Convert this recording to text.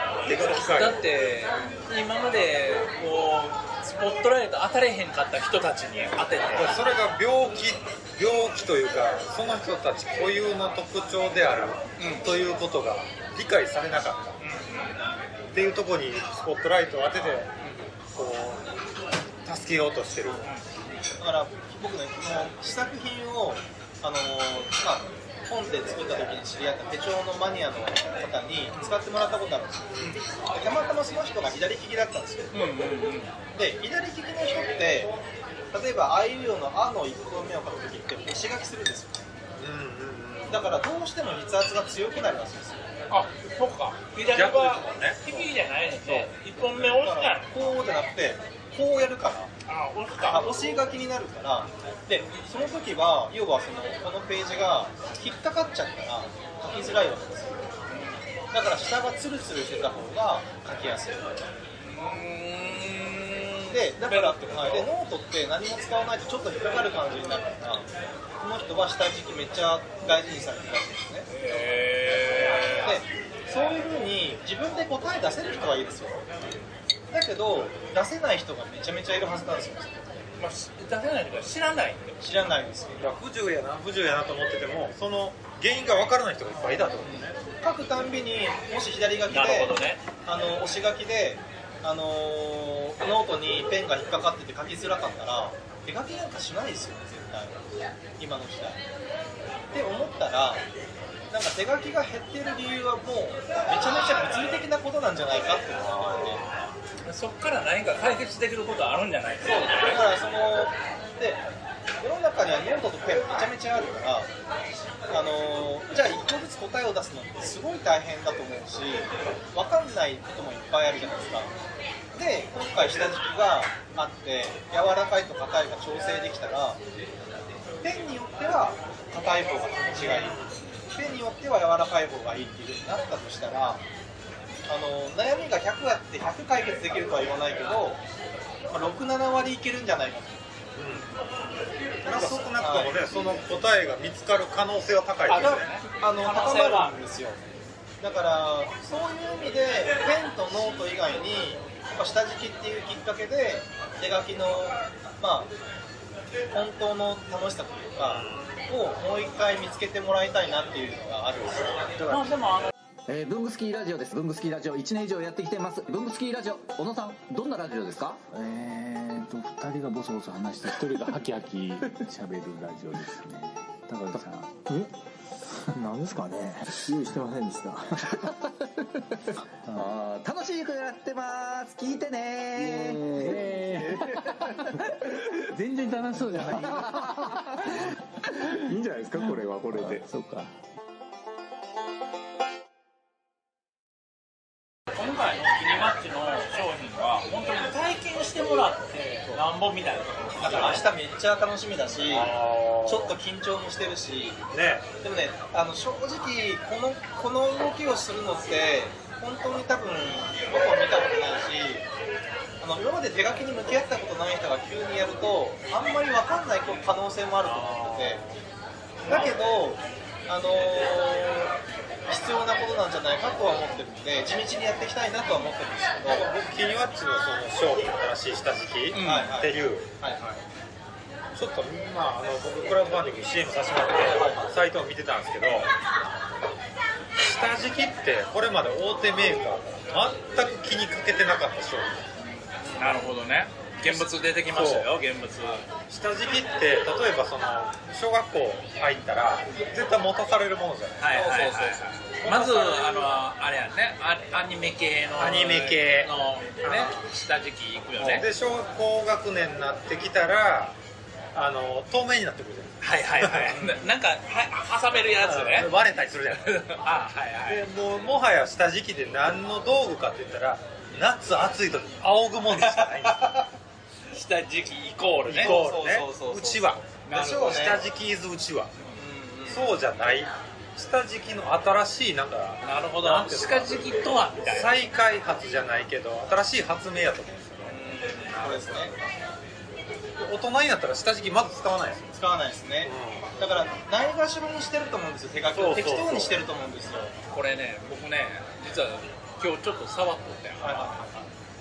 って今までこうスポットライト当たれへんかった人たちに当ててそれが病気病気というかその人たち固有の特徴であるということが理解されなかった、っていうところにスポットライトを当ててこう助けようとしてるだから僕ねこの試作品をあのーまあ本で作った時に知り合った手帳のマニアの方に使ってもらったことあるんですよでたまたまその人が左利きだったんですよ、で左利きの人って例えばあいうえおの「あ」の1本目を書く時って押し書きするんですようんうんうんだからどうしても筆圧が強くなるらしいんですよあそっか左逆はですもんね引きじゃないので1本目押だしかないらこうじゃなくてこうやるからあ押しあた押し書きになるからでその時は要はそのこのページが引っかかっちゃったら書きづらいわけですよだから下がツルツルしてた方が書きやすいでだからはいでノートって何も使わないとちょっと引っかかる感じになるからこの人は下敷きめっちゃ大事にされてるらしいですねでそういうふうに自分で答え出せる人はいいですよだけど出せない人がめちゃめちゃいるはずなんですよまあ、し出せないとか知らないって知らないですよだから不自由やな不自由やなと思っててもその原因が分からない人がいっぱいいたってこと書くたんびにもし左書きでなるほどねあの押し書きで、あのーノートにペンが引っかかってて書きづらかったら手書きなんかしないですよね絶対今の時代って思ったらなんか手書きが減ってる理由はもうめちゃめちゃ物理的なことなんじゃないかって思っててそっから何か解決できることあるんじゃないそうだからそので世の中にはノートとペンめちゃめちゃあるから、あのーじゃあ一個ずつ答えを出すのってすごい大変だと思うし分かんないこともいっぱいあるじゃないですかで今回下敷きがあって柔らかいと硬いが調整できたらペンによっては硬い方が気持ちがいいペンによっては柔らかい方がいいっていう風になったとしたらあの悩みが100あって100解決できるとは言わないけどまあ、67割いけるんじゃないかとなんか少なくともね、その答えが見つかる可能性は高いあでがすねあの可能性は高まるんですよだからそういう意味でペンとノート以外にやっぱ下敷きっていうきっかけで手書きのまあ本当の楽しさというかをもう一回見つけてもらいたいなっていうのがあるんですよまあでもあのえー、ブングスキーラジオです。ブングスキーラジオ1年以上やってきてます。ブングスキーラジオ、小野さん、どんなラジオですかえーと2人がボソボソ話して1人がハキハキ喋るラジオですね高木さんえ何ですかね用意してませんで したあー楽しい曲やってます。聞いてねー。え ー全然楽しそうじゃないいいんじゃないですかこれはこれでそうか今回のキニマッチの商品は本当に体験してもらってなんぼみたいなだから明日めっちゃ楽しみだしあーちょっと緊張もしてるしねでもねあの正直このこの動きをするのって本当に多分僕は見たことないしあの今まで手書きに向き合ったことない人が急にやるとあんまり分かんない可能性もあると思っててだけどあのー必要なことなんじゃないかとは思ってるんで地道にやっていきたいなとは思ってるんですけど、はい僕キニワッチのその勝負の話した時期、んはいはいっていうはい、ちょっとまああの僕クラウドファンディング CM させてもらってサイトを見てたんですけど下敷きってこれまで大手メーカーが全く気にかけてなかった商品なるほどね現物出てきましたよ現物下敷きって例えばその小学校入ったら絶対持たされるものじゃないはいはいはいまずあのあれやねアアニメ系のアニメ系のね下敷きいくよねで小高学年になってきたらあの透明になってくるじはいはいはい ななんかは挟めるやゃつないね割れたりするじゃない あはいはいでもうもはや下敷きで何の道具かって言ったら夏暑い時仰ぐもんでしかないんで下敷きイコールすよねイコールねそうそうそうそううちわなるほどね下敷きイズうちわうんうんそうじゃない下敷きの新しいなんかなるほどなんていうのか下な敷きとはみたいな再開発じゃないけど新しい発明やと思うんですよねこれですね大人になったら下敷きまず使わないですよ、使わないですね、だからないがしろにしてると思うんですよ手書きそうそうそう適当にしてると思うんですよこれね僕ね実は今日ちょっと触っとったよはいはいは